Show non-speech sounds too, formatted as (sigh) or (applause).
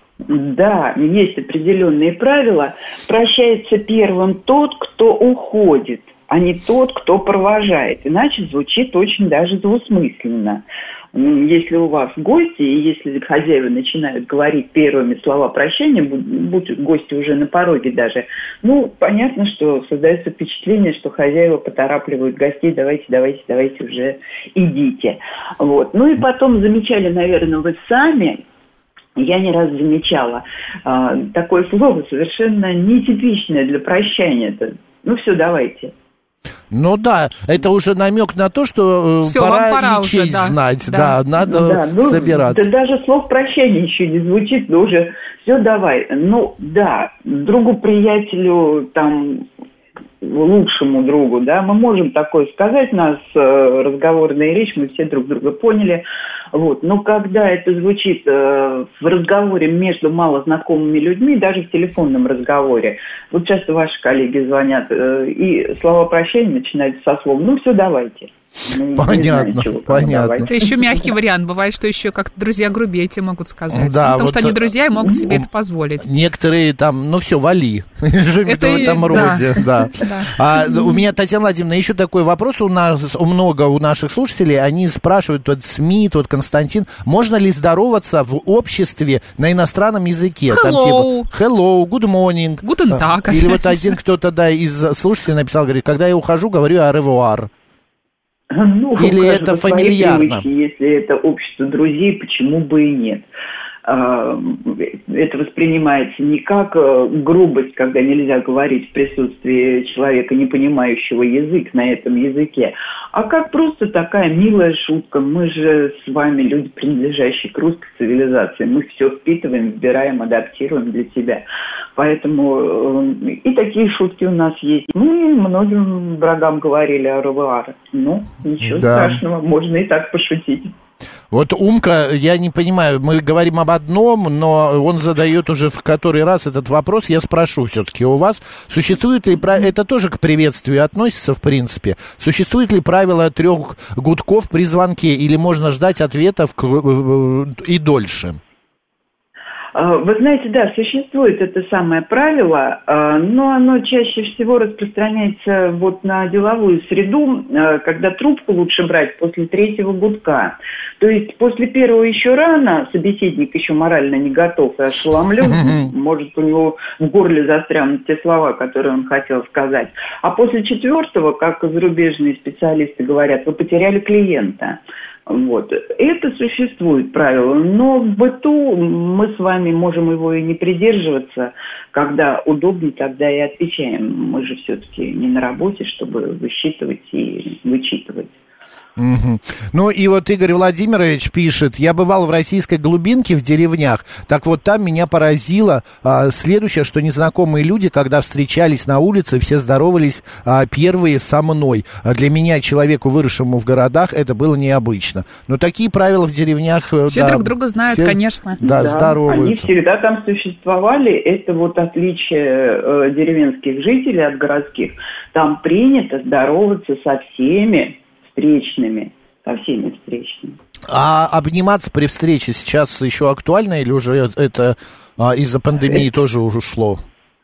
Да, есть определенные правила. Прощается первым тот, кто уходит, а не тот, кто провожает. Иначе звучит очень даже двусмысленно. М, Если у вас гости, и если хозяева начинают говорить первыми слова прощания, будь- будь гости уже на пороге даже, ну, понятно, что создается впечатление, что хозяева поторапливают гостей, давайте, давайте, давайте уже идите. Вот. Ну и потом замечали, наверное, вы сами, я не раз замечала а, такое слово совершенно нетипичное для прощания. Это, ну все, давайте. Ну да, это уже намек на то, что э, Всё, вам пора, пора и уже, честь да, знать, да, да. надо Да, ну, собираться. Да даже слов прощания еще не звучит, но уже все давай. Ну да, другу приятелю там лучшему другу, да, мы можем такое сказать, у нас э, разговорная речь, мы все друг друга поняли, вот, но когда это звучит э, в разговоре между малознакомыми людьми, даже в телефонном разговоре, вот часто ваши коллеги звонят, э, и слова прощения начинаются со слов «ну все, давайте». Ну, не знаю, Понятно, чего там понятно. давайте. Это еще мягкий вариант. Бывает, что еще как-то друзья грубее тебе могут сказать. Ну, Да, потому вот, что они друзья и могут себе м, это позволить. Некоторые там, ну все, вали. (laughs) Что-то в и- этом да. роде, да. Да. А, у меня, Татьяна Владимировна, еще такой вопрос у нас, у много у наших слушателей. Они спрашивают, вот СМИ, вот Константин, можно ли здороваться в обществе на иностранном языке? Hello. типа hello, good morning. Guten Tag, Или вот конечно. один кто-то, да, из слушателей написал, говорит, когда я ухожу, говорю о ревуар. Ну, у Или каждого это свои фамильярно? привычки. Если это общество друзей, почему бы и нет? А, Это воспринимается не как э, грубость, когда нельзя говорить в присутствии человека, не понимающего язык на этом языке, а как просто такая милая шутка. Мы же с вами люди, принадлежащие к русской цивилизации. Мы все впитываем, вбираем, адаптируем для себя. Поэтому э, и такие шутки у нас есть. Мы многим врагам говорили о Равуаре. Ну, ничего Да. страшного, Ну, можно и так пошутить. Вот Умка, я не понимаю, мы говорим об одном, но он задает уже в который раз этот вопрос. Я спрошу все-таки у вас, существует ли, пра- это тоже к приветствию относится, в принципе, существует ли правило трех гудков при звонке или можно ждать ответов к- э, и дольше? Э, Вы знаете, да, существует это самое правило, э, но оно чаще всего распространяется вот на деловую среду, э, когда трубку лучше брать после третьего гудка. То есть после первого еще рано, собеседник еще морально не готов и ошеломлен, может у него в горле застрянут те слова, которые он хотел сказать. А после четвертого, как зарубежные специалисты говорят, вы потеряли клиента. Вот. Это существует правило, но в быту мы с вами можем его и не придерживаться, когда удобно, тогда и отвечаем. Мы же все-таки не на работе, чтобы высчитывать и вычитывать. Мгм. Ну и вот Игорь Владимирович пишет, я бывал в российской глубинке в деревнях, так вот там меня поразило а, следующее, что незнакомые люди, когда встречались на улице, все здоровались а, первые со мной. А для меня, человеку, выросшему в городах, это было необычно. Но такие правила в деревнях... э, Все да, друг друга знают, все- конечно. Да, Они здороваются. всегда там существовали. Это вот отличие э, деревенских жителей от городских. Там принято здороваться со всеми встречными. Со всеми встречными. А обниматься при встрече сейчас еще актуально или уже это а, из-за Э, пандемии тоже уже ушло?